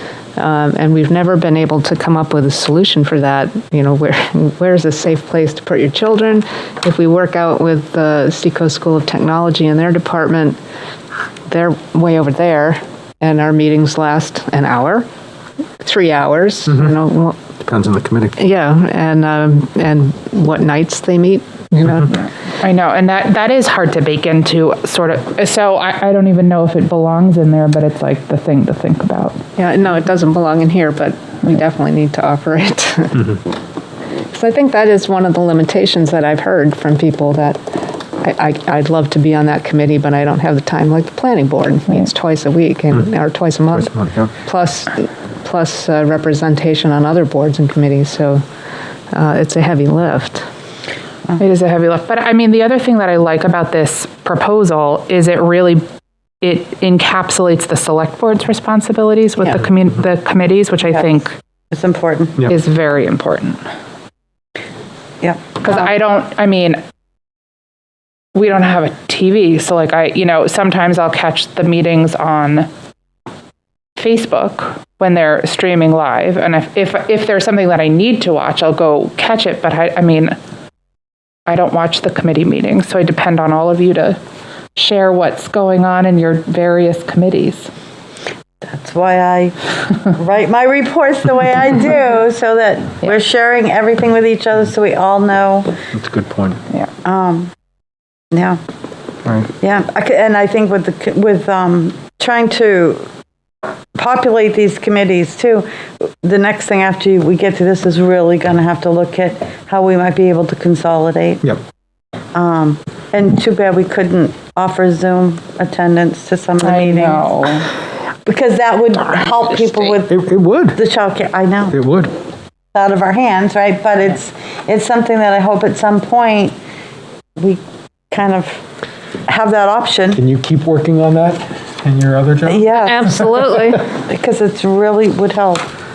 Um, and we've never been able to come up with a solution for that. You know, where where's a safe place to put your children? If we work out with the Seacoast School of Technology and their department, they're way over there, and our meetings last an hour, three hours. You know, wh- Depends on the committee. yeah, and um, and what nights they meet. You know, I know, and that that is hard to bake into sort of. So I, I don't even know if it belongs in there, but it's like the thing to think about. Yeah, no, it doesn't belong in here, but we definitely need to offer it. Mm-hmm. So I think that is one of the limitations that I've heard from people that I, I, I'd love to be on that committee, but I don't have the time. Like the planning board meets twice a week and, or twice a month. Mm-hmm. Twice a month, yeah. Plus, plus uh, representation on other boards and committees, so uh, it's a heavy lift. It is a heavy lift, but I mean, the other thing that I like about this proposal is it really it encapsulates the select board's responsibilities with the Yeah. commun- the committees, which I think It's important. Yeah. is very important. Yeah. because I don't. I mean, we don't have a TV, so like I, you know, sometimes I'll catch the meetings on Facebook when they're streaming live, and if if, if there's something that I need to watch, I'll go catch it. But I, I mean, I don't watch the committee meetings, so I depend on all of you to share what's going on in your various committees. That's why I write my reports the way I do, so that we're sharing everything with each other, so we all know. Um, That's a good point. Yeah, Right. yeah. I c- And I think with the, c- with, um, trying to populate these committees too, the next thing after we get to this is really gonna have to look at how we might be able to consolidate. Yep. And too bad we couldn't offer Zoom attendance to some of the I meetings. know. Because that would help people with It, it would. the childcare, I know. It would. out of our hands, right? But it's, it's something that I hope at some point, we kind of have that option. Can you keep working on that in your other job? Yeah, Absolutely. because it's really would help.